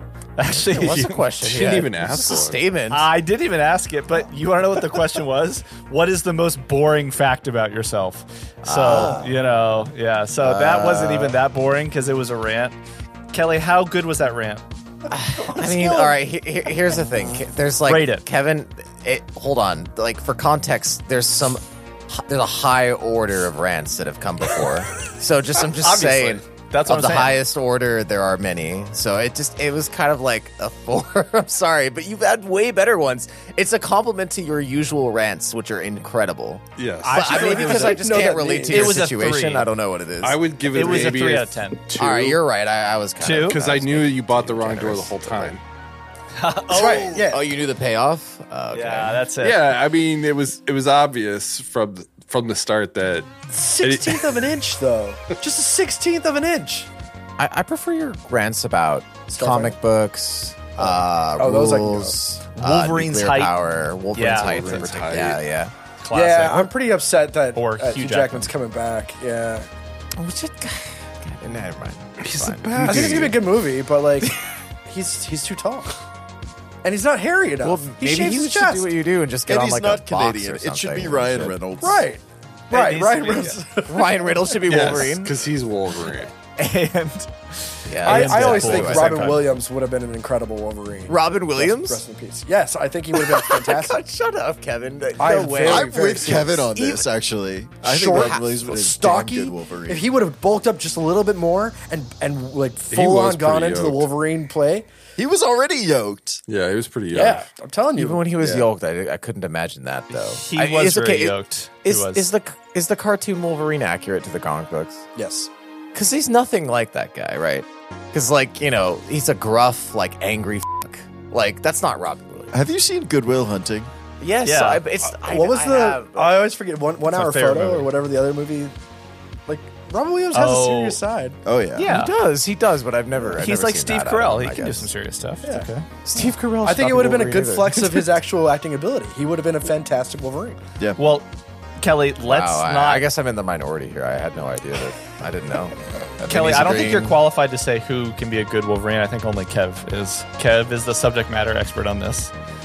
Actually, What's the you- question? She didn't even ask It's a for it. statement. I didn't even ask it, but you want to know what the question was? What is the most boring fact about yourself? So, Ah. you know, yeah. So that wasn't even that Uh. boring because it was a rant. Kelly, how good was that rant? I mean, all right. Here, here- here's the thing. Ke- There's like Rate it. Kevin. It, hold on. Like for context, there's some. There's a high order of rants that have come before. so just I'm just Obviously. saying. That's what of I'm the saying. highest order. There are many. So it just it was kind of like a four. I'm sorry, but you've had way better ones. It's a compliment to your usual rants, which are incredible. Yes. I- But actually I, feel maybe like it was because a- I just no, can't that- relate to it your was a situation. three. I don't know what it is. I would give it, It was a maybe three out of 10. Two. all right, you're right. I, I was kind Two? of Because I knew you bought the wrong door the whole time. That's right. Yeah. Oh, you knew the payoff. Oh, okay. Yeah, that's it. Yeah, I mean it was it was obvious from from the start that sixteenth of an inch, though. Just a sixteenth of an inch. I, I prefer your rants about Starfighter? comic books, uh, Oh, those I can go. rules, uh, Wolverine's nuclear height. power, Wolverinene's Yeah. height, Wolverine's yeah, height. yeah, Classic. Yeah, I'm pretty upset that Or uh, Hugh Hugh Jackman's Jackman. coming back. Yeah, Oh, yeah. Which it, God, never mind. It's fine. I think it's gonna be a good movie, but like, he's he's too tall, and he's not hairy enough. Well, he maybe shaves you his should chest. do what you do and just get and on he's like not a Canadian. box or It should be something. Ryan Reynolds. right, right, needs right. to be, Reynolds. Ryan Reynolds should be Wolverine. because he's Wolverine. and Yeah, I, he's I always Deadpool think at the same Robin time. Williams would have been an incredible Wolverine. Robin Williams. Rest in peace. Yes, I think he would have been fantastic. God, shut up, Kevin. No I am way. very- I'm with serious. Kevin on this, actually. I think Short, Robin Williams would have stocky. damn good Wolverine. If he would have bulked up just a little bit more and and like full was on gone pretty into the yoked. Wolverine play, he was already yoked. Yeah, he was pretty young. yeah, I'm telling you, Even when he was yoked, I, I couldn't imagine that though. he I mean, was it's very okay. It- yoked. He Is, was. is the is the cartoon Wolverine accurate to the comic books? yes. Because he's nothing like that guy, right? Because, like, you know, he's a gruff, like, angry fuck. Like, that's not Robin Williams. Have you seen Goodwill Hunting? Yes, Yeah. I, it's. I, what was I the? have, but- I always forget one one my hour favorite photo or movie. whatever the other movie. Like Robin Williams has Oh. a serious side. Oh yeah. yeah. He does, he does, but I've never. I've He's never like seen Steve that Carell. album, He I can do guess. some serious stuff. Yeah. It's okay. Steve Carell. I think it would have been a good flex of his actual acting ability. He would have been a fantastic Wolverine. Well, Kelly, let's wow, I- not. I, guess I'm in the minority here. I had no idea that. I didn't know. That Kelly, he's I don't think you're agreeing. qualified to say who can be a good Wolverine. I think only Kev is. Kev is the subject matter expert on this.